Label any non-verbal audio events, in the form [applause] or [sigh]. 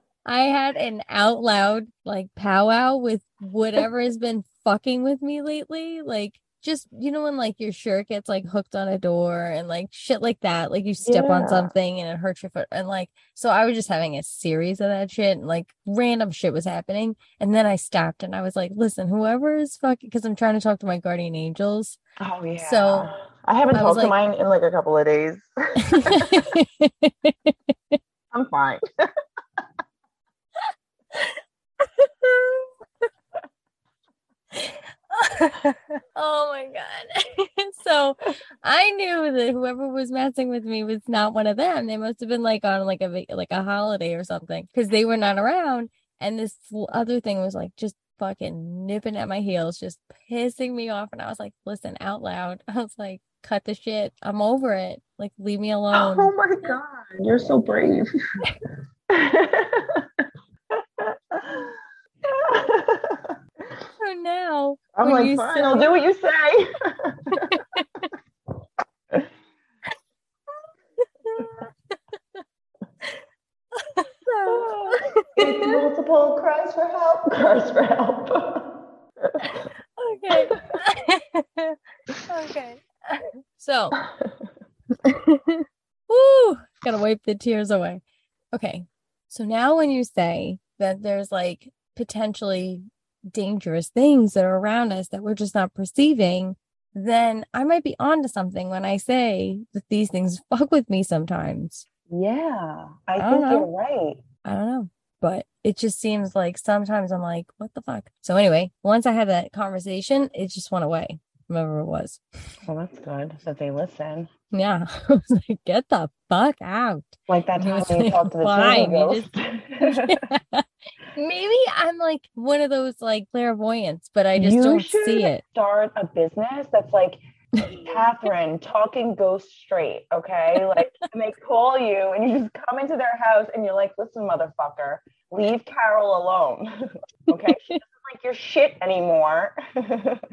I had an out loud like powwow with whatever has been fucking with me lately. Like just you know when like your shirt gets like hooked on a door and like shit like that. Like you step on something and it hurts your foot. And like so I was just having a series of that shit and like random shit was happening. And then I stopped and I was like, listen, whoever is fucking because I'm trying to talk to my guardian angels. Oh yeah. So, I haven't I talked to mine in like a couple of days. [laughs] I'm fine. [laughs] [laughs] oh my god. [laughs] so I knew that whoever was messing with me was not one of them. They must have been like on like a like a holiday or something because they were not around. And this other thing was like just fucking nipping at my heels, just pissing me off. And I was like, listen out loud. [laughs] I was like, cut the shit. I'm over it. Like, leave me oh alone. Oh my god, you're so brave. Now I'm like, fine, say- I'll do what you say. [laughs] so [laughs] It's multiple cries for help. [laughs] Cries for help. okay. okay. So, woo, gotta wipe the tears away. Okay. So now when you say that there's like potentially dangerous things that are around us that we're just not perceiving, then I might be onto something when I say that these things [laughs] fuck with me sometimes. Yeah, I, I think don't you're right. I don't know. But it just seems like sometimes I'm like, what the fuck? So anyway, once I had that conversation, it just went away, whoever it was. Well, that's good that they listen. Yeah. [laughs] I was like, get the fuck out. Like that time was like, talked to the "Fine, you ghost. Maybe I'm like one of those like clairvoyants, but I just You don't see it. Start a business that's like [laughs] Catherine talking ghost straight, okay? Like, and they call you and you just come into their house and you're like, listen, motherfucker, leave Carol alone, [laughs] okay? She like your shit anymore. [laughs]